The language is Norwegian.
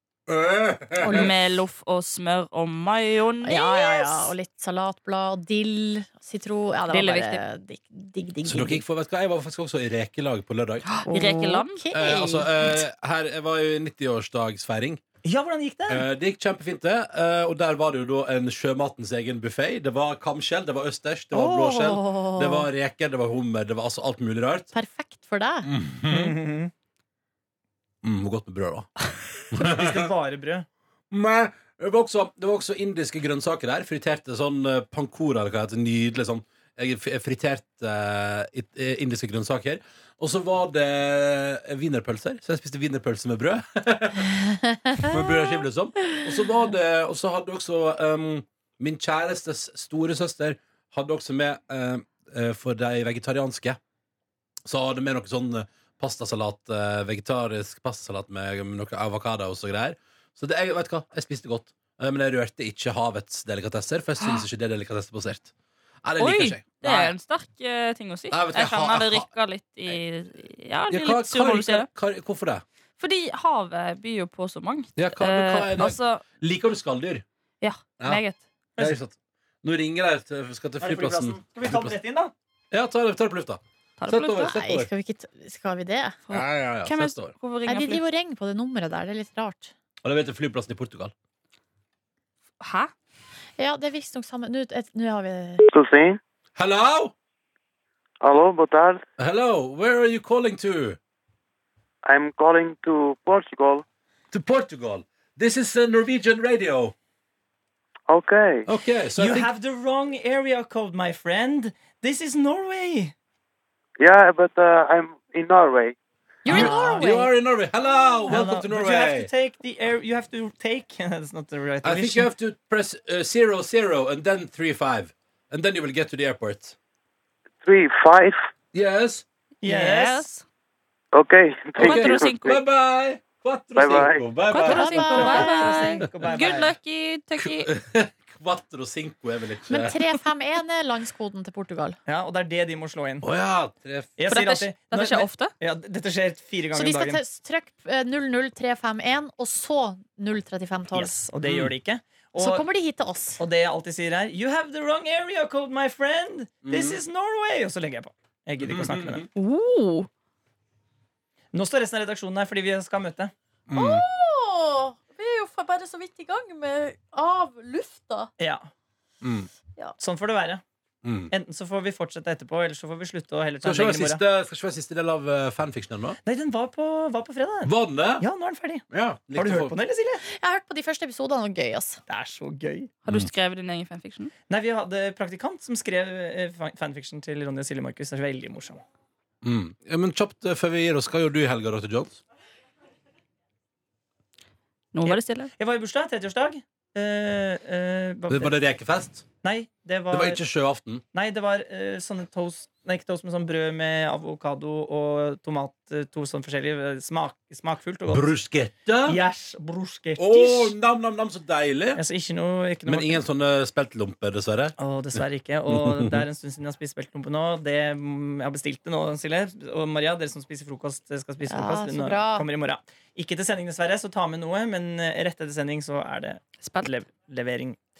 Øh, Og med loff og smør og majones. Ja, ja, ja, og litt salatblad, og dill, sitron, ja, det Dill er var bare digg, digg, digg. Så dere gikk for, vet du hva, Jeg var faktisk også i rekelag på lørdag. I rekeland. Ok. Eh, altså, eh, her, jeg var jo i 90-årsdagsfeiring. Ja, hvordan gikk det? Eh, det gikk kjempefint, det. Eh, og der var det jo da en sjømatens egen buffé. Det var kamskjell, det var østers, det var blåskjell, Åh, det var reker, det var hummer, det var altså alt mulig rart. Perfekt for deg. Mhm. Mm, og godt med brød, da. Spiste bare brød. Men det var, også, det var også indiske grønnsaker der. Friterte sånn eh, pankora, eller hva det heter. Nydelig sånn. Jeg fr- friterte eh, it- eh, indiske grønnsaker. Og så var det wienerpølser, så jeg spiste wienerpølse med brød. med brødskive, liksom. Og så var det Og så hadde også em, min kjærestes storesøster hadde også med, eh, eh, for de vegetarianske, så hadde med noe sånn eh, pastasalat, eh, vegetarisk pastasalat med noe avokados og greier. Så det, jeg, vet du hva, jeg spiste godt. Eh, Men jeg rørte ikke havets delikatesser, for jeg syns ikke det er delikatessebasert. Nei, det liker Oi, ikke jeg. det er en sterk eh, ting å si. Nei, Jeg vet du, jeg har- kjenner det jeg har- rykker litt i Ja, Ja, det er hva- litt sur hva når du liker- sier det. hva- Hvorfor det? Fordi havet byr jo på så mangt. Ja, hva, men hva er Eh, det? altså, Liker du skalldyr? ja, Ja. meget. Det er ikke sant. Nå ringer jeg til, skal til Er det flyplassen. Skal vi ta den rett inn, da? Ja, ta det ta det på lufta. Ta det Sett på lufta. over. sett Nei, skal vi, ikke, t- skal vi det? Ja, ja, ja. Hvem er sett over. Hvorfor Nei, ringer de fly? driver og ringer på det nummeret der, det er litt rart. Og det vet jeg flyplassen i Portugal. Hæ? Ja, det er visstnok samme Nå et- nå har vi Estou sim. Hello? Alô, boa tarde. Hello, where are you calling to? I'm calling to Portugal. To Portugal. This is uh, Norwegian radio. Okay. Okay, so I You think... have the wrong area code, my friend. This is Norway. Yeah, but uh, I'm in Norway. You're in Ah, You- Norway! You are in Norway. Hello, welcome Hello. to But Norway. You have to take the air. You have to take. That's not the right. I think you have to press uh, zero zero and then three five, and then you will get to the airport. Three, five. Yes. Yes. Okay. Thank Quattro you. cinco. Bye bye. Quattro Bye bye. cinco. Bye Quattro bye. Bye-bye. cinco, bye-bye. Bye, bye. Good lucky, Tucky. Quattro cinco er vel ikke Men 351 er landskoden til Portugal. Ja, og det er det de må slå inn. Å ja. Tre... Jeg For dette, sier alltid- dette skjer Når- ofte. Ja, d- dette skjer Så fire ganger de om skal dagen. te- trykke eh, 00351, og så 03512. Yes, og det Mm. gjør de ikke. Så Og, kommer de hit til oss. og det jeg alltid sier, er You have the wrong area code, my friend. This Mm. is Norway. Og så legger jeg på. Jeg gidder ikke å snakke med dem. Oh. Mm-hmm. Nå står resten av redaksjonen her fordi vi skal ha møte. Mm, vi er jo bare så vidt i gang med av lufta. Ja. Mm. Ja. Sånn får det være. Mm. Enten så får vi fortsette etterpå, eller så får vi slutte. Og heller ta Skal ikke en være lenger morgen. siste, skal ikke være siste del av uh, fanfictionen nå? Nei, den var på, var på fredag. den. Var den det? Ja, nå er den ferdig. Ja, Har du hørt på den, eller, Silje? Jeg har hørt på de første episodene, og gøy, ass. Det er så gøy. Har du skrevet din egen fanfiction? Nei, Vi hadde praktikant som skrev eh, fan- fanfiction til Ronny og Silje Markus. Det er veldig morsom. Mm. Ja, men kjapt eh, før vi gir oss, hva gjør du i helga, Dr. Jones? Nå var det stille. Jeg var i bursdag. 30-årsdag. Eh, eh, hva- Det- Var det rekefest? Nei, det var, Det var ikke sjøaften? nei, det var eh, sånne toast Nei, ikke toast, men sånn brød med avokado og tomat. eh, To sånn forskjellige eh, smak, Smakfullt og godt. Bruschetta? Å, Yes, bruskettis. nam, nam, nam, så deilig! Altså, ikke noe, ikke noe Men ingen sånne speltlomper, dessverre? Å, dessverre ikke. Og det er en stund siden jeg har spist beltlompe nå. Det, mm, jeg har bestilt det nå, Silje. Og Maria, dere som spiser frokost, eh, skal spise Ja, frokost. så Nå bra. kommer i morgen. Ikke til sending, dessverre, så ta med noe. Men eh, rett etter sending så er det Spelt. lev levering.